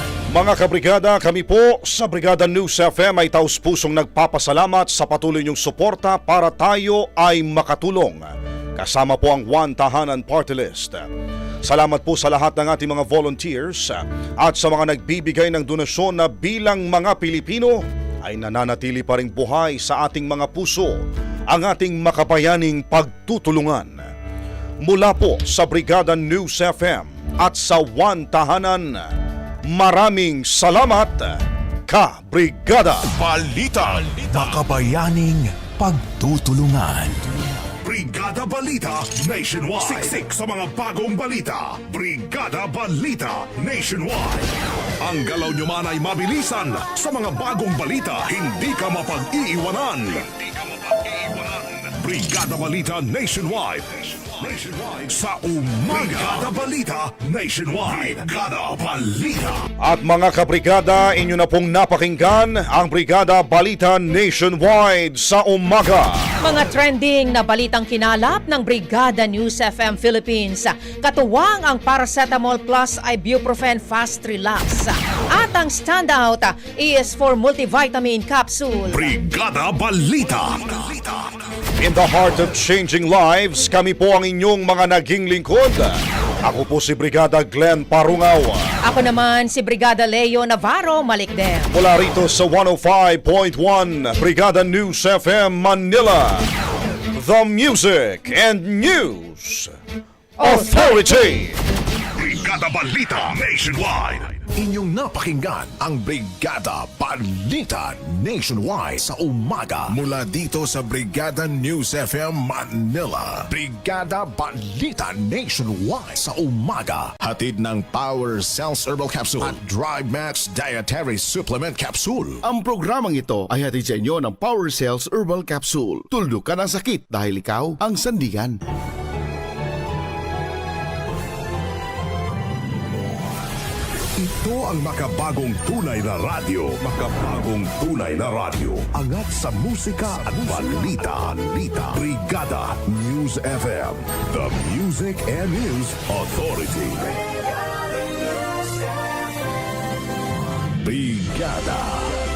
Mga kabrigada, kami po sa Brigada News FM ay taus pusong nagpapasalamat sa patuloy niyong suporta para tayo ay makatulong. Kasama po ang One Tahanan Party List. Salamat po sa lahat ng ating mga volunteers at sa mga nagbibigay ng donasyon na bilang mga Pilipino ay nananatili pa ring buhay sa ating mga puso ang ating makabayaning pagtutulungan. Mula po sa Brigada News FM at sa One Tahanan, maraming salamat, ka-brigada! Balita. Makabayaning pagtutulungan. Brigada Balita Nationwide. Siksik sa mga bagong balita. Brigada Balita Nationwide. Ang galaw nyo man ay mabilisan sa mga bagong balita. Hindi ka mapag-iiwanan. Hindi ka mapag-iiwanan. Brigada Balita Nationwide. Nationwide. Sa umaga. Brigada Balita Nationwide. Brigada Balita. At mga kabrigada, inyo na pong napakinggan ang Brigada Balita Nationwide sa umaga. Mga trending na balitang kinalap ng Brigada News FM Philippines. Katuwang ang Paracetamol Plus Ibuprofen Fast Relax. At ang standout is for multivitamin capsule. Brigada Balita. In the heart of changing lives, kami po ang inyong mga naging lingkod. Ako po si Brigada Glenn Parungaw. Ako naman si Brigada Leo Navarro Malikden. Mula rito sa 105.1 Brigada News FM Manila. The Music and News Authority. Brigada Balita Nationwide. Inyong napakinggan ang Brigada Balita Nationwide sa umaga mula dito sa Brigada News FM Manila. Brigada Balita Nationwide sa umaga. Hatid ng Power Cells Herbal Capsule at Drive Max Dietary Supplement Capsule. Ang programang ito ay hatid sa inyo ng Power Cells Herbal Capsule. Tuldok ka ng sakit dahil ikaw ang sandigan. Ito ang makabagong tunay na radyo. Makabagong tunay na radyo. Angat sa musika at balita. balita. Brigada News FM. The Music and News Authority. Brigada.